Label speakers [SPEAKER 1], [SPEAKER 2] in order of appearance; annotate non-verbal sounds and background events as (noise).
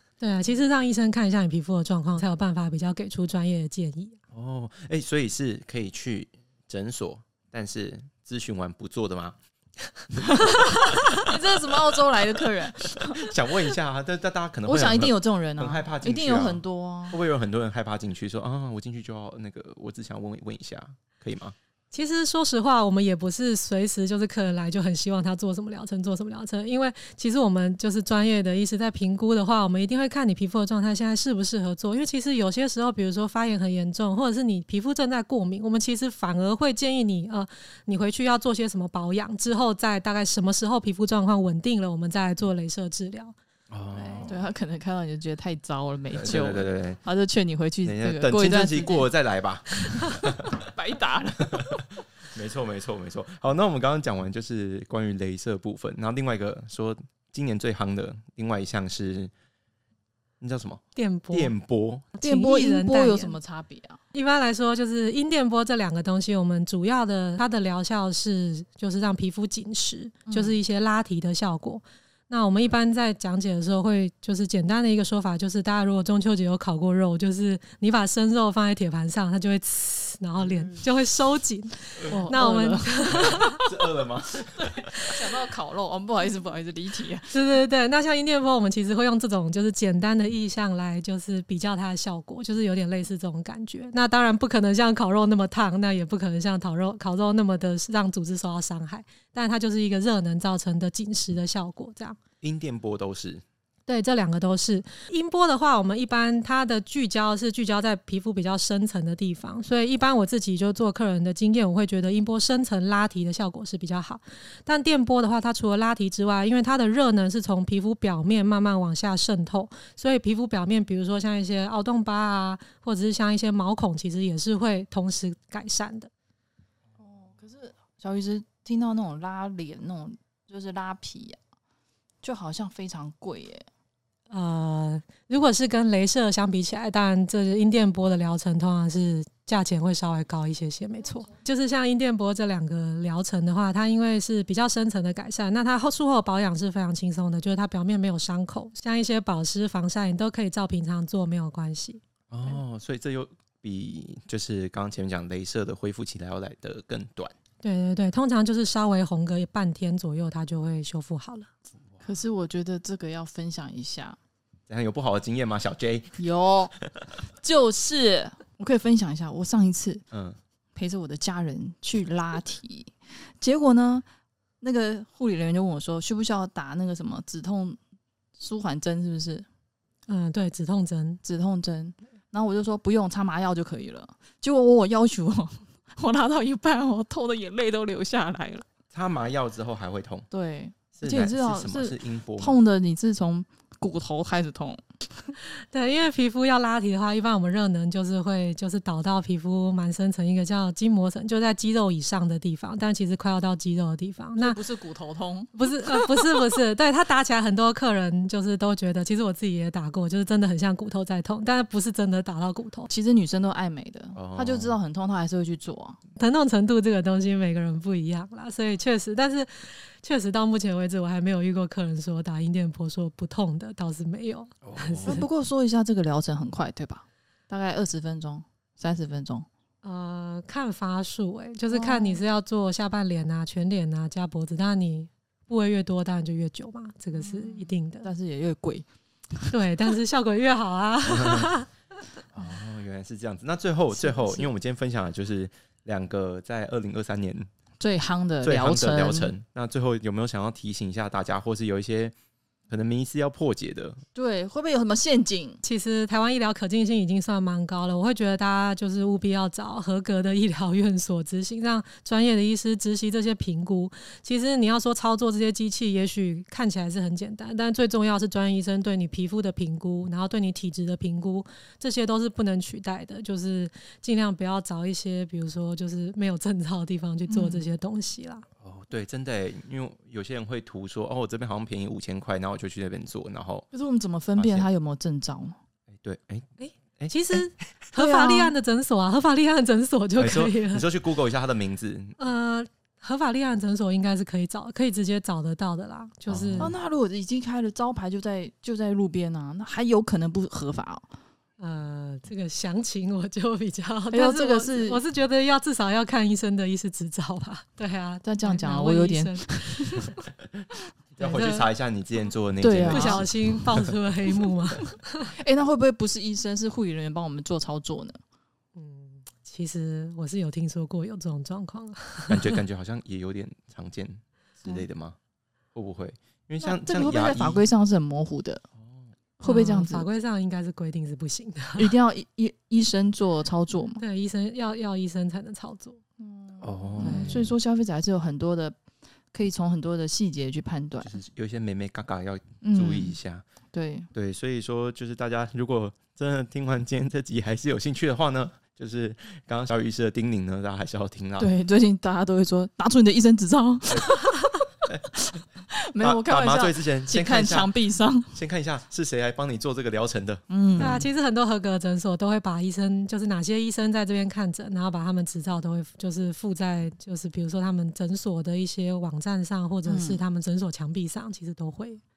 [SPEAKER 1] 对啊，其实让医生看一下你皮肤的状况，才有办法比较给出专业的建议。啊
[SPEAKER 2] 哦，哎、所以是可以去诊所，但是咨询完不做的吗？
[SPEAKER 3] (laughs) 你这是什么澳洲来的客人？
[SPEAKER 2] 想问一下啊，但但大家可能会
[SPEAKER 3] 我想
[SPEAKER 2] 很
[SPEAKER 3] 一定有这种人啊，
[SPEAKER 2] 很害怕进去啊
[SPEAKER 3] 一定有很多啊、
[SPEAKER 2] 会不会有很多人害怕进去说啊，我进去就要那个，我只想问问一下，可以吗？
[SPEAKER 1] 其实说实话，我们也不是随时就是客人来就很希望他做什么疗程做什么疗程，因为其实我们就是专业的医师在评估的话，我们一定会看你皮肤的状态现在适不适合做。因为其实有些时候，比如说发炎很严重，或者是你皮肤正在过敏，我们其实反而会建议你呃，你回去要做些什么保养，之后在大概什么时候皮肤状况稳定了，我们再来做镭射治疗。
[SPEAKER 2] 哦
[SPEAKER 3] 对他可能看到你就觉得太糟了，没
[SPEAKER 2] 对
[SPEAKER 3] 救
[SPEAKER 2] 对
[SPEAKER 3] 了，
[SPEAKER 2] 对对
[SPEAKER 3] 他就劝你回去
[SPEAKER 2] 对，
[SPEAKER 3] 这
[SPEAKER 2] 人家
[SPEAKER 3] 个
[SPEAKER 2] 等
[SPEAKER 3] 过一
[SPEAKER 2] 青春
[SPEAKER 3] 段
[SPEAKER 2] 期
[SPEAKER 3] 时间
[SPEAKER 2] 过了再来吧。
[SPEAKER 3] (laughs) 白打了。
[SPEAKER 2] (laughs) 没错，没错，没错。好，那我们刚刚讲完就是关于镭射部分，然后另外一个说今年最夯的另外一项是那叫什么
[SPEAKER 1] 电波，啊
[SPEAKER 2] 电波？
[SPEAKER 3] (laughs) 电波、
[SPEAKER 1] 请艺人
[SPEAKER 3] 音波
[SPEAKER 1] 代言
[SPEAKER 3] 有什么差别啊？
[SPEAKER 1] 一般来说，就是阴电波这两个东西，我们主要的它的疗效是，就是让皮肤紧实，
[SPEAKER 3] 嗯
[SPEAKER 1] 就是一些拉提的效果。那我们一般在讲解的时候，会就是简单的一个说法，就是大家如果中秋节有烤过肉，就是你把生肉放在铁盘上，它就会呲，然后脸就会收紧。
[SPEAKER 3] 哦
[SPEAKER 1] 那我们
[SPEAKER 3] 饿了
[SPEAKER 2] 是饿了吗？
[SPEAKER 3] 想到烤肉，哦，不好意思，不好意思，离题
[SPEAKER 1] (laughs)
[SPEAKER 3] 啊。
[SPEAKER 1] 对对对，那像阴电波，我们其实会用这种就是简单的意象来，就是比较它的效果，就是有点类似这种感觉。那当然不可能像烤肉那么烫，那也不可能像烤肉烤肉那么的让组织受到伤害，但它就是一个热能造成的紧实的效果，这样。
[SPEAKER 2] 阴电波都是
[SPEAKER 1] 对，这两个都是音波的话，我们一般它的聚焦是聚焦在皮肤比较深层的地方，所以一般我自己就做客人的经验，我会觉得音波深层拉提的效果是比较好。但电波的话，它除了拉提之外，因为它的热能是从皮肤表面慢慢往下渗透，所以皮肤表面，比如说像一些凹洞疤啊，或者是像一些毛孔，其实也是会同时改善的。
[SPEAKER 3] (laughs) 可是小雨师听到那种拉脸、那种就是拉皮啊，就好像非常贵耶、
[SPEAKER 1] 呃，如果是跟镭射相比起来，当然这是音电波的疗程通常是价钱会稍微高一些些，没错。就是像音电波这两个疗程的话，它因为是比较深层的改善，那它后术后保养是非常轻松的，就是它表面没有伤口，像一些保湿、防晒你都可以照平常做，没有关系。
[SPEAKER 2] 哦，所以这又比就是刚刚前面讲镭射的恢复期来要来的更短。
[SPEAKER 1] 对对对，通常就是稍微红个半天左右，它就会修复好了。
[SPEAKER 3] 可是我觉得这个要分享一下，
[SPEAKER 2] 怎样有不好的经验吗？小 J，
[SPEAKER 3] (laughs) 有，就是我可以分享一下，我上一次
[SPEAKER 2] 嗯，
[SPEAKER 3] 陪着我的家人去拉提，结果呢，那个护理人员就问我说，需不需要打那个什么止痛舒缓针？是不是
[SPEAKER 1] 嗯，对，止痛针。
[SPEAKER 3] 止痛针？然后我就说不用，擦麻药就可以了。结果我我要求我，我拉到一半，我痛的眼泪都流下来了。擦
[SPEAKER 2] 擦麻药之后还会痛，
[SPEAKER 3] 对，
[SPEAKER 2] 是
[SPEAKER 3] 而且
[SPEAKER 2] 哪
[SPEAKER 3] 你知道
[SPEAKER 2] 是什么？
[SPEAKER 3] 是
[SPEAKER 2] 是音波吗，
[SPEAKER 3] 痛的你是从骨头开始痛，
[SPEAKER 1] 对，因为皮肤要拉提的话，一般我们热能就是会就是导到皮肤蛮深层一个叫筋膜层，就在肌肉以上的地方，但其实快要到肌肉的地方。那
[SPEAKER 3] 不是骨头痛。
[SPEAKER 1] 不是，呃，不是，不是，对他打起来，很多客人就是都觉得，其实我自己也打过，就是真的很像骨头在痛，但是不是真的打到骨头，
[SPEAKER 3] 其实女生都爱美的，
[SPEAKER 2] 哦
[SPEAKER 3] 她就知道很痛，她还是会去做啊。
[SPEAKER 1] 疼痛程度这个东西每个人不一样啦，所以确实，但是确实到目前为止，我还没有遇过客人说打阴电波说不痛的，倒是没有。
[SPEAKER 3] (laughs)
[SPEAKER 2] 哦
[SPEAKER 3] 那不过说一下这个疗程很快，对吧？大概二十分钟、三十分钟。
[SPEAKER 1] 呃，看发数，哎，就是看你是要做下半脸啊、全脸啊、加脖子，当然你部位越多，当然就越久嘛，这个是一定的。
[SPEAKER 3] 但是也越贵。
[SPEAKER 1] 对，但是效果越好啊。
[SPEAKER 2] (laughs) 哦，原来是这样子。那最后
[SPEAKER 1] 是
[SPEAKER 2] 最后，
[SPEAKER 1] 是
[SPEAKER 2] 因为我们今天分享的就是两个在二零二三年
[SPEAKER 3] 最夯的
[SPEAKER 2] 最
[SPEAKER 3] 疗
[SPEAKER 2] 夯的
[SPEAKER 3] 程，
[SPEAKER 2] 疗程，那最后有没有想要提醒一下大家，或是有一些可能迷思要破解的？
[SPEAKER 3] 对，会不会有什么陷阱？
[SPEAKER 1] 其实台湾医疗可进性已经算蛮高了，我会觉得大家就是务必要找合格的医疗院所执行，让专业的医师执行这些评估。其实你要说操作这些机器，也许看起来是很简单，但最重要是专业医生对你皮肤的评估，然后对你体质的评估，这些都是不能取代的。就是尽量不要找一些，比如说就是没有证照的地方去做这些东西啦。
[SPEAKER 2] 哦，对，真的耶，因为有些人会图说，哦，我这边好像便宜五千块，然后我就去那边做，然后，
[SPEAKER 3] 可是我们怎么分辨
[SPEAKER 2] 发现
[SPEAKER 3] 他有没有症状？
[SPEAKER 2] 哎，对，哎，哎
[SPEAKER 1] 其实
[SPEAKER 3] 对啊
[SPEAKER 1] 合法立案的诊所啊，合法立案的诊所就
[SPEAKER 2] 哎你说
[SPEAKER 1] 可以了
[SPEAKER 2] 你。说去 Google 一下他的名字，
[SPEAKER 1] 呃，合法立案诊所应该是可以找，可以直接找得到的啦。就是、
[SPEAKER 3] 哦，那如果已经开了招牌，就在就在路边啊，那还有可能不合法哦。
[SPEAKER 1] 呃，这个详情我就比较，
[SPEAKER 3] 哎呦
[SPEAKER 1] 哦但
[SPEAKER 3] 这个
[SPEAKER 1] 我
[SPEAKER 3] 是
[SPEAKER 1] 我是觉得要至少要看医生的医师执照吧。对啊，
[SPEAKER 3] 再这样讲啊
[SPEAKER 1] 哪
[SPEAKER 3] 我
[SPEAKER 1] 位
[SPEAKER 3] 有
[SPEAKER 1] 医
[SPEAKER 3] 点
[SPEAKER 1] 生
[SPEAKER 2] (laughs) 要回去查一下你之前做的那
[SPEAKER 3] 对
[SPEAKER 2] 件
[SPEAKER 3] 啊
[SPEAKER 1] 不
[SPEAKER 2] 事
[SPEAKER 1] 小心爆出了黑幕
[SPEAKER 2] (laughs)
[SPEAKER 1] 啊嘛。
[SPEAKER 3] 哎、那会不会不是医生，是护理人员帮我们做操作呢？
[SPEAKER 1] 嗯，其实我是有听说过有这种状况，啊
[SPEAKER 2] 感觉感觉好像也有点常见之类的吗？会不会？因为像
[SPEAKER 3] 那这个
[SPEAKER 2] 像
[SPEAKER 3] 会不会
[SPEAKER 2] 牙
[SPEAKER 3] 在
[SPEAKER 2] 医
[SPEAKER 3] 法规上是很模糊的？会不会这样子
[SPEAKER 1] 嗯法？规上应该是规定是不行的，
[SPEAKER 3] 一定要医医医生做操作嘛？
[SPEAKER 1] 对，医生要要医生才能操作。
[SPEAKER 2] 哦，
[SPEAKER 3] 嗯，所以说消费者还是有很多的，可以从很多的细节去判断，
[SPEAKER 2] 就是有一些美眉嘎嘎要
[SPEAKER 3] 嗯
[SPEAKER 2] 注意一下。
[SPEAKER 3] 对，
[SPEAKER 2] 对，所以说就是大家如果真的听完今天这集还是有兴趣的话呢，就是刚刚小雨医师的叮咛呢，大家还是要听啦。
[SPEAKER 3] 对，最近大家都会说拿出你的医生执
[SPEAKER 2] (laughs)
[SPEAKER 3] 照。没
[SPEAKER 2] 打
[SPEAKER 3] 有，我开玩
[SPEAKER 2] 打麻
[SPEAKER 3] 笑
[SPEAKER 2] 醉。之前
[SPEAKER 3] 请
[SPEAKER 2] 先看
[SPEAKER 3] 看
[SPEAKER 2] 一下
[SPEAKER 3] 墙，壁上。
[SPEAKER 2] 先看一下是谁来帮你做这个疗程的。
[SPEAKER 3] 嗯
[SPEAKER 1] 对啊，其实很多合格的诊所都会把医生，就是哪些医生在这边看诊，然后把他们执照都会就是附在，就是比如说他们诊所的一些网站上，或者是
[SPEAKER 3] 嗯
[SPEAKER 1] 他们诊所墙壁上，其实都会。